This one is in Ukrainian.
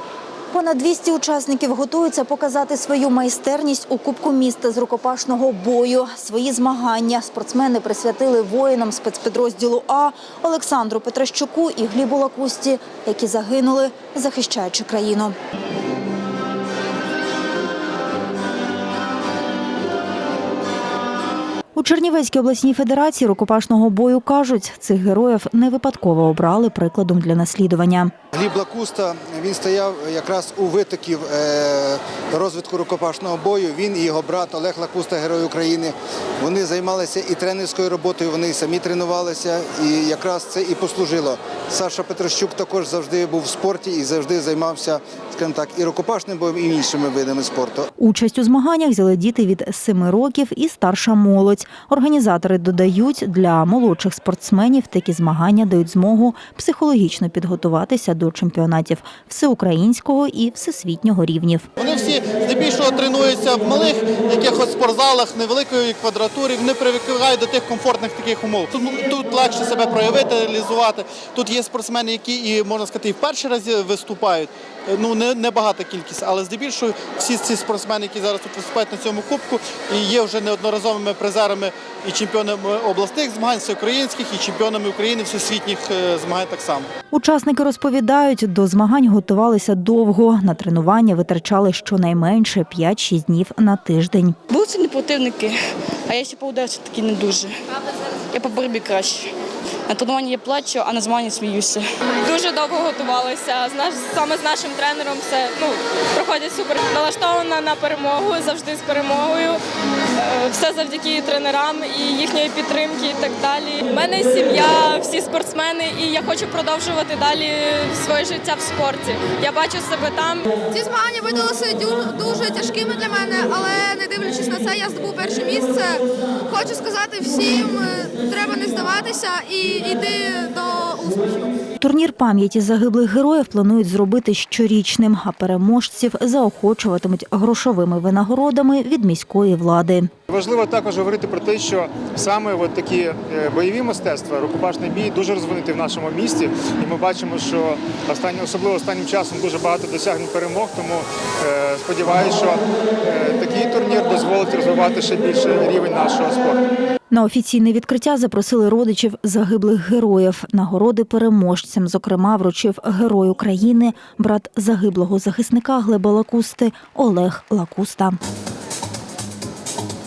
Понад 200 учасників готуються показати свою майстерність у Кубку міста з рукопашного бою. Свої змагання спортсмени присвятили воїнам спецпідрозділу А Олександру Петращуку і Глібу Лакусті, які загинули, захищаючи країну. Чернівецькій обласній федерації рукопашного бою кажуть, цих героїв не випадково обрали прикладом для наслідування. Гліб Лакуста він стояв якраз у витоків е, розвитку рукопашного бою. Він і його брат Олег Лакуста, герой України. Вони займалися і тренерською роботою, вони і самі тренувалися, і якраз це і послужило. Саша Петрощук також завжди був в спорті і завжди займався, скажімо так, і рукопашним боєм, і іншими видами спорту. Участь у змаганнях взяли діти від 7 років і старша молодь. Організатори додають, для молодших спортсменів такі змагання дають змогу психологічно підготуватися до чемпіонатів всеукраїнського і всесвітнього рівнів. Вони всі здебільшого тренуються в малих якихось спортзалах невеликої квадратури. Вони привикають до тих комфортних таких умов. Тут, тут легше себе проявити, реалізувати. Тут є спортсмени, які і можна сказати, і в перший раз виступають. Ну не, не багата кількість, але здебільшого всі ці спортсмени, які зараз тут виступають на цьому кубку, і є вже неодноразовими призерами і чемпіонами обласних змагань, всеукраїнських, і чемпіонами України всесвітніх е, змагань так само. Учасники розповідають, до змагань готувалися довго. На тренування витрачали щонайменше 5-6 днів на тиждень. Були сильні противники, а я ще по удару таки не дуже. Я по боротьбі краще. На тренуванні я плачу, а на змаганні сміюся. Дуже довго готувалися. Саме з нашим тренером все ну проходять супер. Налаштована на перемогу, завжди з перемогою. Все завдяки тренерам і їхньої підтримки, і так далі. У мене сім'я, всі спортсмени, і я хочу продовжувати далі своє життя в спорті. Я бачу себе там. Ці змагання видалися дуже тяжкими для мене, але не дивлячись на це, я здобув перше місце. Хочу сказати всім, е, треба не здаватися і йти до успіхів. Турнір пам'яті загиблих героїв планують зробити щорічним, а переможців заохочуватимуть грошовими винагородами від міської влади. Важливо також говорити про те, що саме от такі е, бойові мистецтва, рукопашний бій дуже розвинуті в нашому місті. І ми бачимо, що останні, особливо останнім часом дуже багато досягнень перемог. Тому е, сподіваюся, що е, такий турнір дозволить розвивати ще більше рівень нашого спорту. На офіційне відкриття запросили родичів загиблих героїв. Нагороди переможцям, зокрема, вручив герой України, брат загиблого захисника Глеба Лакусти Олег Лакуста.